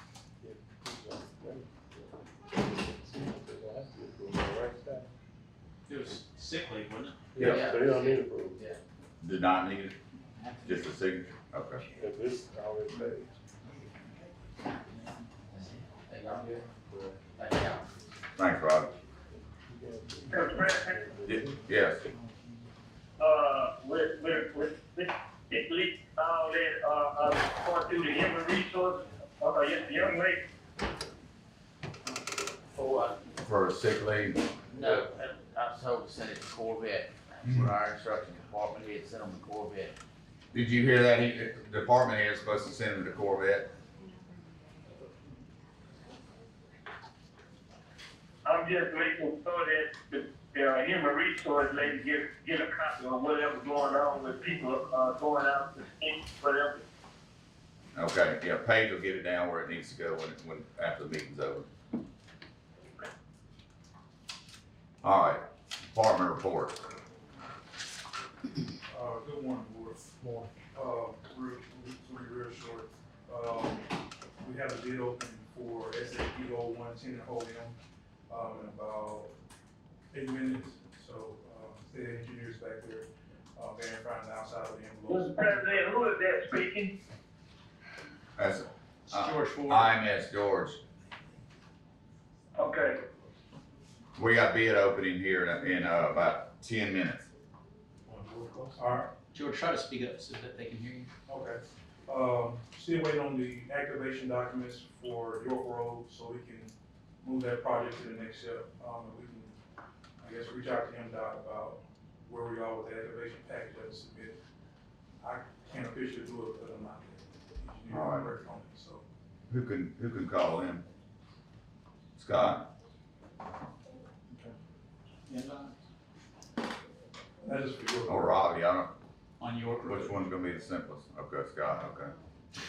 It was sick leave, wasn't it? Yeah, they don't need approval, Did not need it, just a signature, okay. if this already paid. Thank y'all. Thank y'all. Thanks, Robbie. Mr. President, Ye- Yes, uh, with, with, with, with, at least, all that, uh, uh, going through the human resource, uh, yes, young lady. For, uh, for sick leave, no, uh, I was told to send it to Corvette, for our instruction department, he had sent them to Corvette. Did you hear that? He, the department head is supposed to send him to Corvette. I'm just making sure that the, the uh, human resource lady get, get a copy of whatever's going on with people, uh, going out to speak, whatever. Okay, yeah, Paige will get it down where it needs to go when, it- when, after the meeting's over. All right, department report. Uh, good morning, board. Morning. Uh, we're, we're we're real short. Um, we have a bid open for SAP O one ten at Holium, um, in about eight minutes. So, uh, the engineer's back there, uh, verifying the outside of the envelope. Mr. President, who is that speaking? That's It's Uh, George Ford. IMS George. Okay. We got bid opening here in, in, uh, about ten minutes. All right, George, try to speak up so that they can hear you. Okay. Um, still waiting on the activation documents for York Road, so we can move that project to the next step. Um, and we can, I guess, reach out to MDOT about where we are with the activation package that was submitted. I can't officially do it, but I'm not the engineer, I'm working on it, so. Who can, who can call in? Scott, And, uh, That is for York. or Robbie, I on York don't, Road. which one's gonna be the simplest? Okay, Scott,